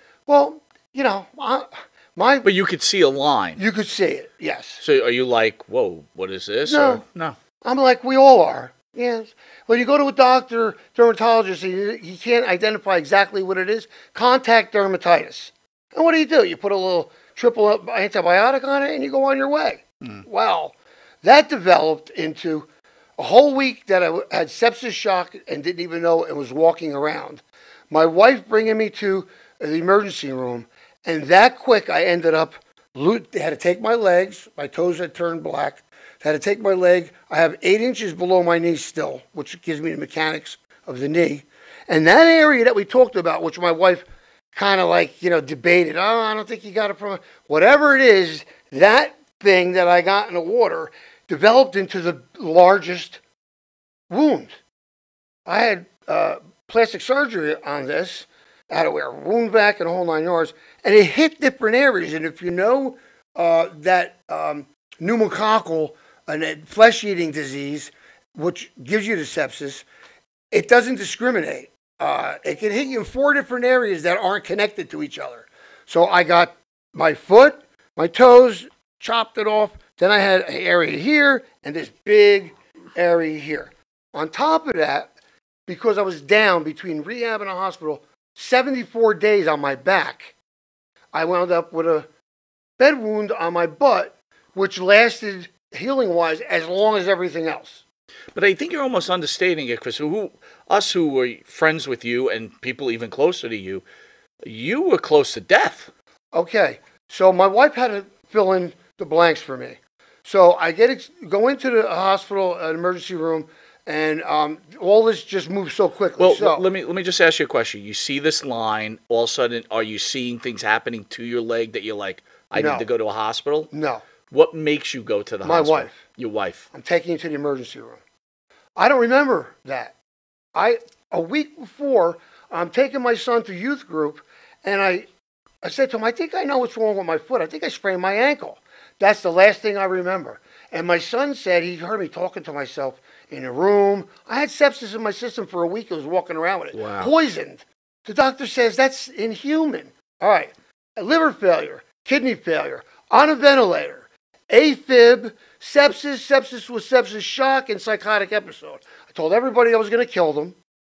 Well, you know, I, my But you could see a line. you could see it. Yes, So are you like, whoa, what is this? No. Or- no. I'm like we all are. Yes. When you go to a doctor, dermatologist, he, he can't identify exactly what it is. Contact dermatitis. And what do you do? You put a little triple up antibiotic on it and you go on your way. Hmm. Well, that developed into a whole week that I had sepsis shock and didn't even know and was walking around. My wife bringing me to the emergency room, and that quick I ended up. They had to take my legs. My toes had turned black. They had to take my leg. I have eight inches below my knee still, which gives me the mechanics of the knee. And that area that we talked about, which my wife kind of like, you know, debated. Oh, I don't think you got it from whatever it is. That thing that I got in the water developed into the largest wound. I had uh, plastic surgery on this. To wear a wound vac and a whole nine yards, and it hit different areas. And if you know uh, that um, pneumococcal and that flesh-eating disease, which gives you the sepsis, it doesn't discriminate. Uh, it can hit you in four different areas that aren't connected to each other. So I got my foot, my toes, chopped it off. Then I had an area here and this big area here. On top of that, because I was down between rehab and a hospital 74 days on my back, I wound up with a bed wound on my butt, which lasted healing wise as long as everything else. But I think you're almost understating it Chris. who, us who were friends with you and people even closer to you, you were close to death. Okay, so my wife had to fill in the blanks for me. So I get ex- go into the hospital, an emergency room, and um, all this just moves so quickly. Well, so, let me let me just ask you a question. You see this line, all of a sudden, are you seeing things happening to your leg that you're like, I No. need to go to a hospital? no, What makes you go to the My hospital? My wife. Your wife. I'm taking you to the emergency room. I don't remember that. I a week before, I'm taking my son to youth group, and I, I said to him, I think I know what's wrong with my foot. I think I sprained my ankle. That's the last thing I remember. And my son said he heard me talking to myself in a room. I had sepsis in my system for a week. I was walking around with it, Wow. poisoned. The doctor says that's inhuman. All right, liver failure, kidney failure, on a ventilator, AFib, sepsis, sepsis with sepsis shock, and psychotic episode. I told everybody I was going to kill them.